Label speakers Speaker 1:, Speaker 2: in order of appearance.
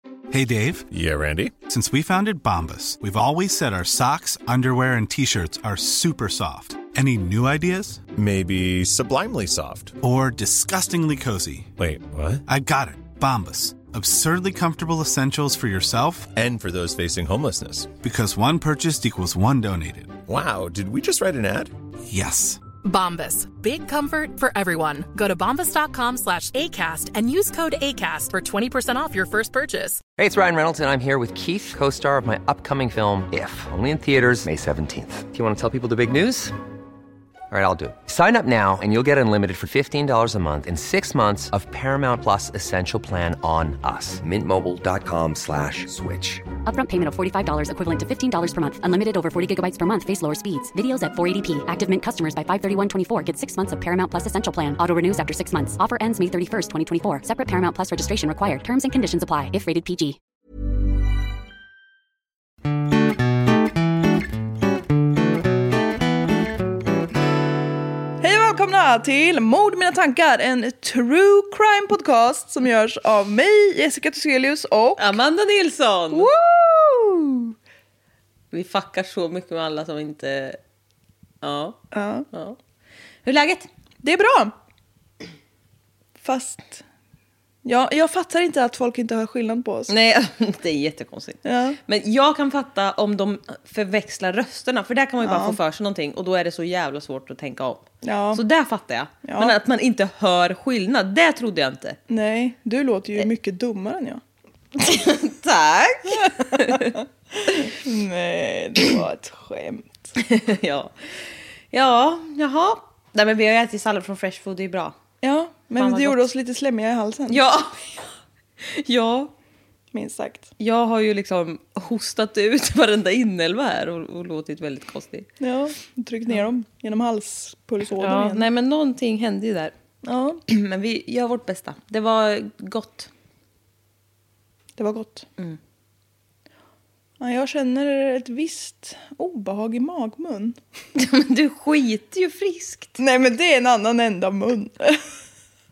Speaker 1: Hey, Dave.
Speaker 2: Yeah, Randy.
Speaker 1: Since we founded Bombus, we've always said our socks, underwear, and t shirts are super soft. Any new ideas?
Speaker 2: Maybe sublimely soft.
Speaker 1: Or disgustingly cozy.
Speaker 2: Wait, what?
Speaker 1: I got it. Bombus. Absurdly comfortable essentials for yourself
Speaker 2: And for those facing homelessness.
Speaker 1: because one purchased equals one donated.
Speaker 2: Wow, did we just write an ad?
Speaker 1: Yes.
Speaker 3: Bombas. Big comfort for everyone. Go to bombas.com slash ACAST and use code ACAST for 20% off your first purchase.
Speaker 4: Hey, it's Ryan Reynolds, and I'm here with Keith, co star of my upcoming film, If, only in theaters, May 17th. Do you want to tell people the big news? All right, I'll do it. Sign up now and you'll get unlimited for $15 a month in six months of Paramount Plus Essential Plan on us. Mintmobile.com slash switch.
Speaker 5: Upfront payment of $45 equivalent to $15 per month. Unlimited over 40 gigabytes per month. Face lower speeds. Videos at 480p. Active Mint customers by 531.24 get six months of Paramount Plus Essential Plan. Auto renews after six months. Offer ends May 31st, 2024. Separate Paramount Plus registration required. Terms and conditions apply if rated PG.
Speaker 6: Hej och välkomna till Mord mina tankar, en true crime podcast som görs av mig, Jessica Thyselius och...
Speaker 7: Amanda Nilsson!
Speaker 6: Woo!
Speaker 7: Vi fuckar så mycket med alla som inte... Ja. ja. Hur är läget?
Speaker 6: Det är bra! Fast... Ja, jag fattar inte att folk inte hör skillnad på oss.
Speaker 7: Nej, det är jättekonstigt.
Speaker 6: Ja.
Speaker 7: Men jag kan fatta om de förväxlar rösterna, för där kan man ju bara få för sig någonting och då är det så jävla svårt att tänka om.
Speaker 6: Ja.
Speaker 7: Så där fattar jag.
Speaker 6: Ja.
Speaker 7: Men att man inte hör skillnad, det trodde jag inte.
Speaker 6: Nej, du låter ju mycket dummare än jag.
Speaker 7: Tack!
Speaker 6: Nej, det var ett skämt.
Speaker 7: ja. ja, jaha. Nej men vi har ju ätit sallad från Fresh Food, det är bra.
Speaker 6: Ja, men
Speaker 7: Fan, vad
Speaker 6: det gjorde
Speaker 7: gott.
Speaker 6: oss lite slemmiga i halsen,
Speaker 7: Ja. ja,
Speaker 6: minst sagt.
Speaker 7: Jag har ju liksom hostat ut varenda inälva här och, och låtit väldigt konstig.
Speaker 6: Ja, tryck ner dem genom halspulsådern igen.
Speaker 7: nej men någonting hände ju där.
Speaker 6: Ja,
Speaker 7: Men vi gör vårt bästa. Det var gott.
Speaker 6: Det var gott. Ja, jag känner ett visst obehag i magmun.
Speaker 7: Men du skiter ju friskt.
Speaker 6: Nej, men det är en annan enda mun.